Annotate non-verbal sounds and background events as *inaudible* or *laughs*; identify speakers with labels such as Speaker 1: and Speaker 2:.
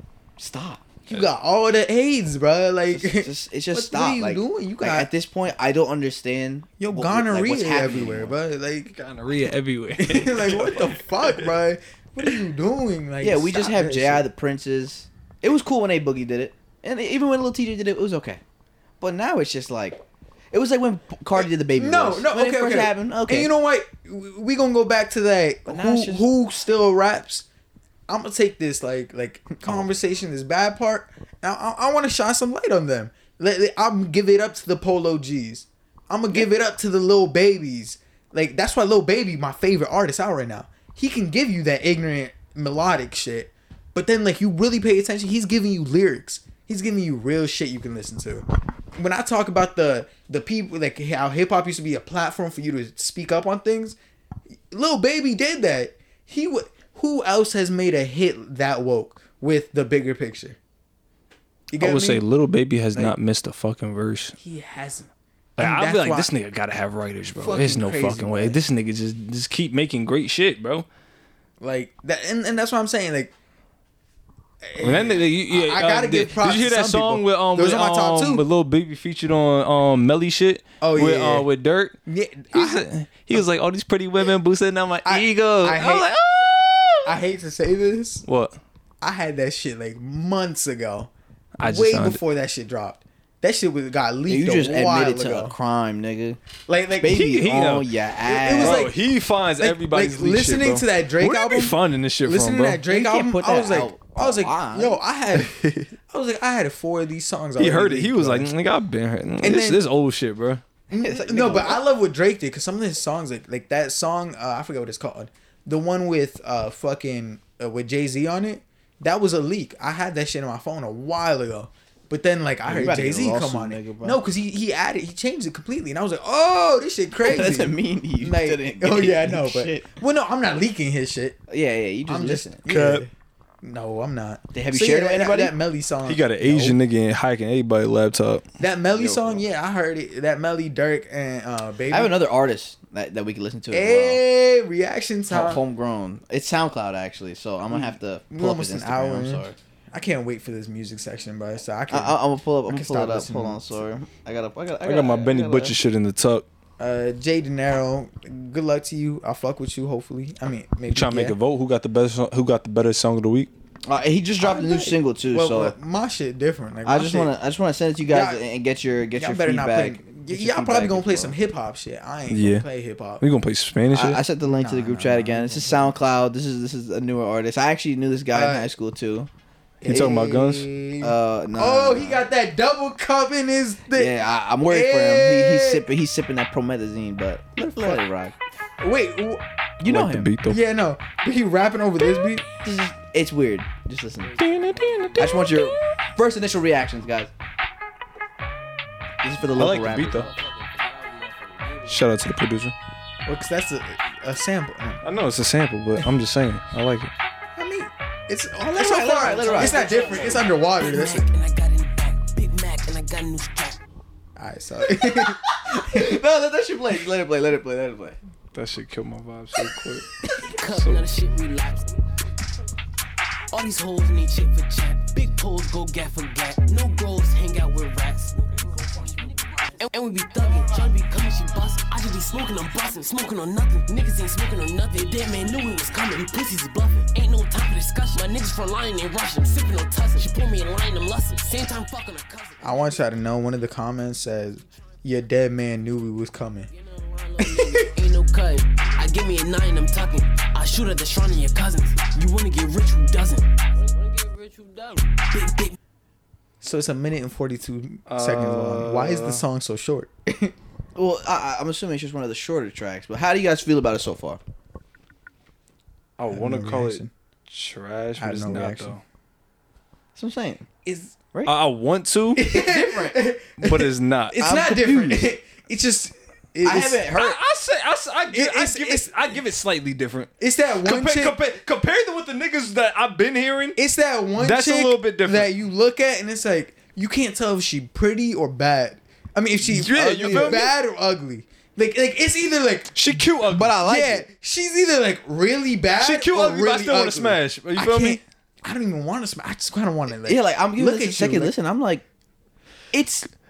Speaker 1: stop.
Speaker 2: You got all the AIDS, bro. Like,
Speaker 1: It's just, it's
Speaker 2: *laughs*
Speaker 1: just
Speaker 2: what-
Speaker 1: stop.
Speaker 2: What are you
Speaker 1: like,
Speaker 2: doing? You
Speaker 1: like,
Speaker 2: got
Speaker 1: at this point, I don't understand.
Speaker 2: yo
Speaker 1: what-
Speaker 2: gonorrhea
Speaker 1: like, what's happening
Speaker 2: everywhere,
Speaker 1: anymore.
Speaker 2: bro. Like, *laughs*
Speaker 3: gonorrhea everywhere.
Speaker 2: like what the fuck, bro? What are you doing? Like,
Speaker 1: Yeah, we just
Speaker 2: stop
Speaker 1: have
Speaker 2: that
Speaker 1: J.I.
Speaker 2: shit.
Speaker 1: the Princes. It was cool when A Boogie did it, and even when Lil TJ did it, it was okay. But now it's just like, it was like when Cardi did the baby.
Speaker 2: No,
Speaker 1: voice.
Speaker 2: no,
Speaker 1: when
Speaker 2: okay,
Speaker 1: it first
Speaker 2: okay.
Speaker 1: happened. Okay,
Speaker 2: And you know what? We- We gonna go back to that.
Speaker 1: now
Speaker 2: Who,
Speaker 1: it's just-
Speaker 2: who still raps? I'm gonna take this like like conversation, this bad part. Now I, I want to shine some light on them. Let, let- I'm give it up to the Polo G's. I'm gonna give it up to the little babies. Like that's why Lil Baby, my favorite artist out right now. He can give you that ignorant melodic shit, but then like you really pay attention, he's giving you lyrics. He's giving you real shit you can listen to. When I talk about the the people like how hip hop used to be a platform for you to speak up on things, Lil Baby did that. He would. Who else has made a hit that woke? with the bigger picture. You
Speaker 3: I
Speaker 2: get
Speaker 3: would
Speaker 2: me?
Speaker 3: say Little Baby has
Speaker 2: Like-
Speaker 3: not missed a fucking verse.
Speaker 2: he hasn't.
Speaker 3: Like,
Speaker 2: And
Speaker 3: I feel
Speaker 2: that's
Speaker 3: like
Speaker 2: why-
Speaker 3: this nigga gotta have writers, bro.
Speaker 2: Fucking
Speaker 3: There's no
Speaker 2: crazy,
Speaker 3: fucking way. This nigga just just keep making great shit, bro.
Speaker 2: like that, and, and that's what I'm saying. Like
Speaker 3: When that nigga, you,
Speaker 2: I-
Speaker 3: yeah,
Speaker 2: I gotta
Speaker 3: uh,
Speaker 2: give
Speaker 3: did,
Speaker 2: props
Speaker 3: Did you hear
Speaker 2: to
Speaker 3: that
Speaker 2: some
Speaker 3: song
Speaker 2: people.
Speaker 3: with um
Speaker 2: Those
Speaker 3: with,
Speaker 2: are my top
Speaker 3: um,
Speaker 2: two.
Speaker 3: with Lil Baby featured on um Melly shit?
Speaker 2: Oh,
Speaker 3: with,
Speaker 2: yeah.
Speaker 3: uh, with Dirt.
Speaker 2: Yeah,
Speaker 3: He's a- he was like all these pretty women boosting on my ego.
Speaker 2: I
Speaker 3: I,
Speaker 2: hate-
Speaker 3: was like, "Ah!"
Speaker 2: I hate to say this,
Speaker 3: what?
Speaker 2: I had that shit like months ago,
Speaker 3: I just
Speaker 2: way
Speaker 3: found it.
Speaker 2: before that shit dropped. That shit was got leaked
Speaker 1: You just
Speaker 2: a while
Speaker 1: admitted
Speaker 2: ago.
Speaker 1: to a crime, nigga.
Speaker 2: Like oh, like
Speaker 1: Baby
Speaker 3: He- he
Speaker 1: on
Speaker 3: know.
Speaker 1: your ass.
Speaker 2: it was
Speaker 3: Bro,
Speaker 2: like-
Speaker 3: he finds
Speaker 2: like-
Speaker 3: everybody's
Speaker 2: like
Speaker 3: leak
Speaker 2: listening
Speaker 3: shit, bro.
Speaker 2: to that Drake
Speaker 3: Where they be
Speaker 2: album-
Speaker 3: finding this shit
Speaker 2: listening
Speaker 3: from, bro?
Speaker 2: to that Drake
Speaker 1: You can't
Speaker 2: album,
Speaker 1: put
Speaker 2: I
Speaker 1: that
Speaker 2: was like,
Speaker 1: out
Speaker 2: I was like,
Speaker 1: online.
Speaker 2: yo,
Speaker 3: *laughs*
Speaker 2: I had, I was like, I had four of these songs.
Speaker 3: he
Speaker 2: already
Speaker 3: heard it. He
Speaker 2: leaked,
Speaker 3: was
Speaker 2: bro.
Speaker 3: like, nigga, I've been heard. This,
Speaker 2: then-
Speaker 3: this old shit, bro.
Speaker 2: no, but I love what Drake did because some of his songs, like like that song, uh, I forget what it's called, the one with uh fucking uh, with Jay Z on it, that was a leak. I had that shit on my phone a while ago, but then like I
Speaker 1: about
Speaker 2: heard
Speaker 1: to
Speaker 2: Jay
Speaker 1: get
Speaker 2: Z
Speaker 1: a
Speaker 2: come
Speaker 1: lawsuit,
Speaker 2: on it.
Speaker 1: nigga, bro.
Speaker 2: No, because he he added, he changed it completely, and I was like, oh, this
Speaker 1: *laughs*
Speaker 2: shit crazy.
Speaker 1: That doesn't mean you
Speaker 2: Like,
Speaker 1: didn't.
Speaker 2: *laughs* oh
Speaker 1: get
Speaker 2: yeah, I know, but
Speaker 1: shit.
Speaker 2: well, no, I'm not leaking his shit.
Speaker 1: yeah, yeah, you just
Speaker 2: I'm
Speaker 1: listen.
Speaker 2: just yeah. No, I'm not.
Speaker 1: Have you shared it
Speaker 2: that,
Speaker 1: with anybody?
Speaker 2: That, that Melly song.
Speaker 3: He got an Asian nigga and hiking everybody's laptop.
Speaker 2: That Melly song, yeah, I heard it. That Melly, Dirk, and uh, Baby.
Speaker 1: I have another artist that, that we can listen to. as well.
Speaker 2: Hey, reaction
Speaker 1: Home-
Speaker 2: time.
Speaker 1: Homegrown. It's SoundCloud actually, so I'm gonna have to
Speaker 2: We're
Speaker 1: pull up
Speaker 2: almost
Speaker 1: his
Speaker 2: an
Speaker 1: Instagram.
Speaker 2: hour
Speaker 1: I'm
Speaker 2: in.
Speaker 1: sorry.
Speaker 2: I can't wait for this music section, bro. So I
Speaker 1: I,
Speaker 2: can.
Speaker 1: I, I'm gonna pull up. I'm
Speaker 2: I
Speaker 1: gonna
Speaker 2: can
Speaker 1: pull it
Speaker 2: stop
Speaker 1: up.
Speaker 2: listening.
Speaker 1: Hold on, sorry. I got. I got.
Speaker 3: I got my Benny
Speaker 1: I
Speaker 3: Butcher shit in the tuck.
Speaker 2: uh, Jay De Niro, good luck to you. I'll fuck with you. Hopefully, I mean, maybe
Speaker 3: You trying to make
Speaker 2: yeah.
Speaker 3: a vote? Who got the best? Who got the better song of the week?
Speaker 1: Uh, he just dropped a new single too,
Speaker 2: Well,
Speaker 1: so
Speaker 2: well, my shit different. Like, my
Speaker 1: I just
Speaker 2: shit-
Speaker 1: wanna. I just wanna send it to you guys
Speaker 2: Y'all-
Speaker 1: and get your get
Speaker 2: Y'all
Speaker 1: your
Speaker 2: better not play.
Speaker 1: feedback.
Speaker 2: y-
Speaker 1: Get your
Speaker 2: y'all probably
Speaker 1: feedback
Speaker 2: gonna
Speaker 1: as
Speaker 2: play
Speaker 1: well.
Speaker 2: some hip hop shit. I ain't
Speaker 3: Yeah.
Speaker 2: gonna play hip hop.
Speaker 3: We gonna play some Spanish shit.
Speaker 1: I, I sent the link to the
Speaker 2: Nah,
Speaker 1: group
Speaker 2: nah,
Speaker 1: chat
Speaker 2: nah,
Speaker 1: again.
Speaker 2: nah,
Speaker 1: This is SoundCloud. This is this is a newer artist. I actually knew this guy in
Speaker 2: Uh,
Speaker 1: high school too.
Speaker 3: you talking about guns?
Speaker 2: Hey.
Speaker 1: Uh, no,
Speaker 2: oh, he got that double cup in his thing.
Speaker 1: Yeah, I, I'm worried for him. He, he's
Speaker 2: Yeah.
Speaker 1: sipping. He's sipping that promethazine, but let, let it rock.
Speaker 2: Wait, wh-
Speaker 1: You know
Speaker 3: like the
Speaker 1: him.
Speaker 3: beat though.
Speaker 2: yeah, no, but he rapping over this beat.
Speaker 1: This is- it's weird. Just listen. I just want your first initial reactions, guys. This is for the
Speaker 3: I like
Speaker 1: local
Speaker 3: the
Speaker 1: rappers.
Speaker 3: beat though. Shout out to the producer.
Speaker 2: Well, cause that's a, a sample.
Speaker 3: I know it's a sample, but I'm just saying I like it.
Speaker 2: I mean, it's oh,
Speaker 1: it
Speaker 2: that's so
Speaker 1: ride, let it
Speaker 2: far.
Speaker 1: ride, let it ride.
Speaker 2: It's not different. It's underwater. That's it.
Speaker 4: And I got in the back, Big Mac, and I got a new strap.
Speaker 2: Alright, sorry. *laughs*
Speaker 1: *laughs* no, let that shit play. Let it play. Let it play. Let it play.
Speaker 3: That shit killed my vibe so quick.
Speaker 4: Cup, none of shit relapsed. All these hoes need chip for chat. Big poles go gap for gap. No goals hang out with rats. And, and we be thuggin', John be coming, she bustin'. I just be smoking, I'm bustin', smoking on nothing. Niggas ain't smoking on nothing. Dead man knew it was coming, you pussies is bluffin'. Ain't no time for discussion. My niggas from lying, they rushing, sipping on tussin'. She pull me in line, I'm lustin'. Same time fucking her cousin.
Speaker 2: I want y'all to know one of the comments says, Your dead man knew we was coming.
Speaker 4: Ain't no cut. I give me a nine, I'm tucking. I shoot at the shrine of your cousins. You wanna get rich who doesn't? Big, big.
Speaker 2: So it's a minute and 42 seconds long. Why
Speaker 1: Uh,
Speaker 2: is the song so short?
Speaker 1: Well, I, I- I'm assuming it's just one of the shorter tracks. But how do you guys feel about it so far?
Speaker 3: I want to
Speaker 2: no
Speaker 3: call
Speaker 2: reaction.
Speaker 3: it trash,
Speaker 2: I
Speaker 3: but
Speaker 2: had
Speaker 3: it's
Speaker 2: no
Speaker 3: not
Speaker 2: reaction.
Speaker 3: though.
Speaker 1: That's what I'm saying.
Speaker 2: It's,
Speaker 3: I, I want
Speaker 1: *laughs*
Speaker 3: to,
Speaker 1: Different.
Speaker 3: but it's not.
Speaker 2: it's
Speaker 1: I'm
Speaker 2: not
Speaker 1: *laughs*
Speaker 2: different. it's just. It's,
Speaker 1: I haven't
Speaker 3: I,
Speaker 1: heard.
Speaker 3: I say I, s- I gi- I
Speaker 2: it's-
Speaker 3: give
Speaker 2: it's-
Speaker 3: it I give it slightly different.
Speaker 2: It's that one
Speaker 3: Compare,
Speaker 2: chick.
Speaker 3: compare, compared to what the niggas that I've been hearing,
Speaker 2: it's that one
Speaker 3: That's a
Speaker 2: chick
Speaker 3: little bit different.
Speaker 2: that you look at and it's like, you can't tell if she pretty or bad. I mean, if she
Speaker 3: Yeah, you
Speaker 2: ugly,
Speaker 3: feel me?
Speaker 2: bad or ugly. Like, like it's either like
Speaker 3: she cute, ugly. but I
Speaker 2: yeah, she's either like really bad.
Speaker 3: She cute
Speaker 2: or
Speaker 3: ugly, but I
Speaker 2: really
Speaker 3: still wanna
Speaker 2: ugly.
Speaker 3: smash. You
Speaker 2: I
Speaker 3: feel me?
Speaker 2: can't- I don't even want to smash. I just kind of want to like.
Speaker 1: yeah, like I'm giving
Speaker 2: look
Speaker 1: this a
Speaker 2: at you,
Speaker 1: second
Speaker 2: like-
Speaker 1: listen. I'm like, it's